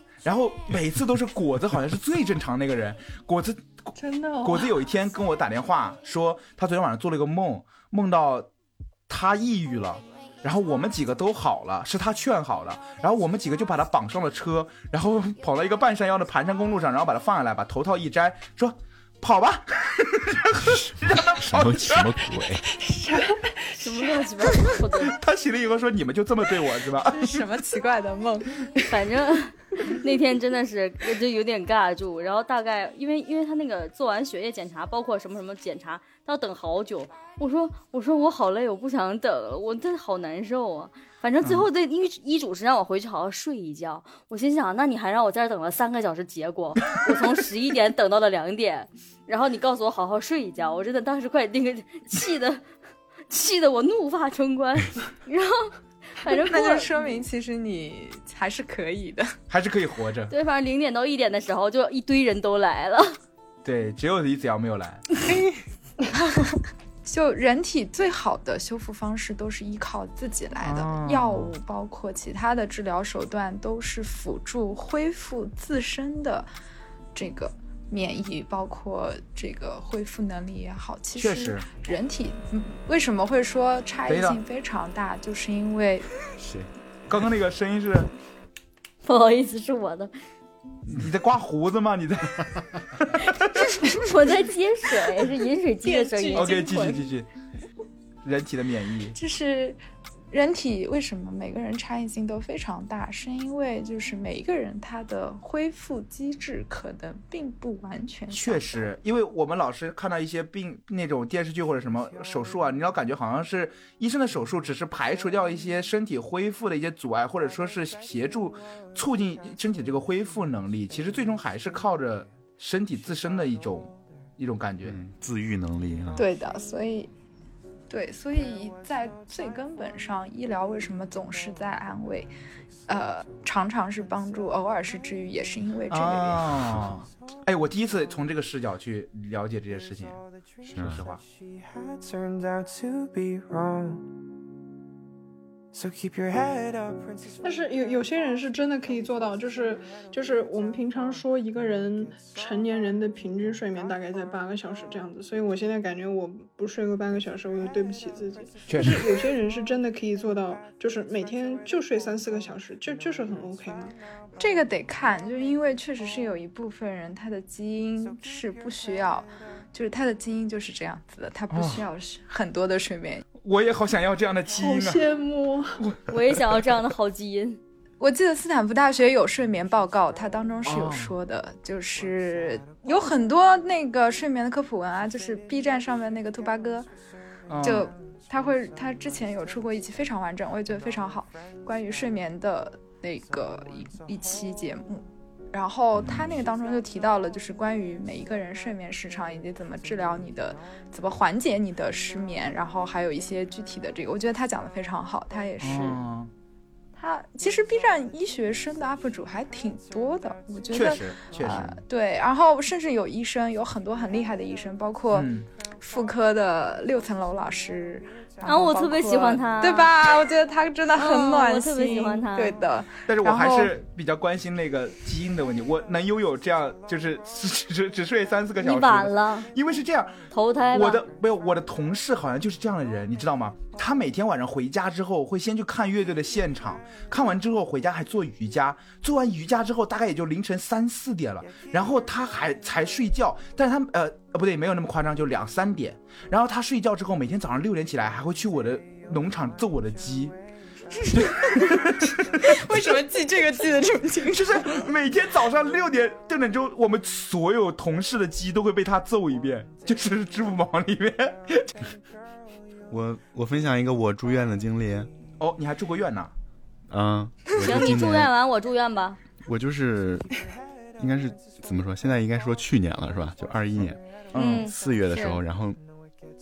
然后每次都是果子好像是最正常那个人。 果子真的、哦、果子有一天跟我打电话说，他昨天晚上做了一个梦，梦到他抑郁了。然后我们几个都好了，是他劝好了，然后我们几个就把他绑上了车，然后跑到一个半山腰的盘山公路上，然后把他放下来，把头套一摘，说跑吧， 什么什么鬼？什么乱七八糟的，他醒了以后说你们就这么对我是吧？ 什么奇怪的梦？反正 那天真的是就有点尬住，然后大概因为因为他那个做完血液检查，包括什么什么检查，他要等好久。我说我说我好累，我不想等了，我真的好难受啊。反正最后这医医嘱是让我回去好好睡一觉。我心想，那你还让我在这儿等了三个小时，结果我从十一点等到了两点，然后你告诉我好好睡一觉，我真的当时快那个气的气的我怒发冲冠，然后反正过那了就说明其实你还是可以的。还是可以活着。对，反正零点到一点的时候，就一堆人都来了。对，只有李子瑶没有来。就人体最好的修复方式都是依靠自己来的，哦药物包括其他的治疗手段都是辅助恢复自身的这个免疫，包括这个恢复能力也好。其确实实人体嗯为什么会说差异对的性非常大，就是因为谁？刚刚那个声音是 不好意思，是我的，你在刮胡子吗？你在我在接水，是饮水机的声音电 OK，竞继续继续。 人体的免疫，就是人体为什么每个人差异性都非常大，是因为就是每一个人他的恢复机制可能并不完全相确实，因为我们老是看到一些病那种电视剧或者什么手术啊，你老感觉好像是医生的手术只是排除掉一些身体恢复的一些阻碍，或者说是协助促进身体这个恢复能力，其实最终还是靠着身体自身的一种一种感觉。嗯，自愈能力啊。对的，所以，对，所以在最根本上，医疗为什么总是在安慰，呃，常常是帮助，偶尔是治愈，也是因为这个原因。啊，哎，我第一次从这个视角去了解这些事情，说实话， She had turned out to be wrong. So keep your head up, princess. 但是有有些人是真的可以做到，就是就是我们平常说一个人成年人的平均睡眠大概在八个小时这样子，所以我现在感觉我不睡个半个小时，我就对不起自己。确就。是有些人是真的可以做到，就是每天就睡三四个小时，就就是很 OK 嘛。这个得看，就是因为确实是有一部分人他的基因哦是不需要，就是他的基因就是这样子的，他不需要是很多的睡眠。我也好想要这样的基好因啊！羡慕。我也想要这样的好 基因。我记得斯坦福大学有睡眠报告，它当中是有哦说的，就是有很多那个睡眠的科普文啊，就是 B 站上面那个兔八哥，嗯就他会他之前有出过一期非常完整，我也觉得非常好，关于睡眠的那个一一期节目。然后他那个当中就提到了，就是关于每一个人睡眠时长以及怎么治疗你的，怎么缓解你的失眠，然后还有一些具体的这个，我觉得他讲的非常好，他也是。嗯他其实 B 站医学生的 UP 主还挺多的，我觉确得实确实，呃对，然后甚至有医生，有很多很厉害的医生，包括嗯，妇科的六层楼老师。然啊后我包特别括喜欢他对吧？我觉得他真的嗯很我暖心，特别喜欢他对 的，但是我然还后是比较关心那个基因的问题。我能拥有这样，就是只只只睡三四个小你时晚吗，了，因为是这样，投胎吧。我的没有，我的同事好像就是这样的人，你知道吗？他每天晚上回家之后，会先去看乐队的现场，看完之后回家还做瑜伽，做完瑜伽之后大概也就凌晨三四点了，然后他还才睡觉，但是他呃呃不对，没有那么夸张，就两三点。然后他睡觉之后，每天早上六点起来还会去我的农场揍我的鸡，为什么记这个记得这么清楚？ 就是每天早上六点六点钟，我们所有同事的鸡都会被他揍一遍，就是支付宝里面。我我分享一个我住院的经历，哦，你还住过院呢？嗯，我行，就你今住年院完我住院吧。我就是应该是怎么说？现在应该说去年了是吧？就二一年嗯，四月的时候，然后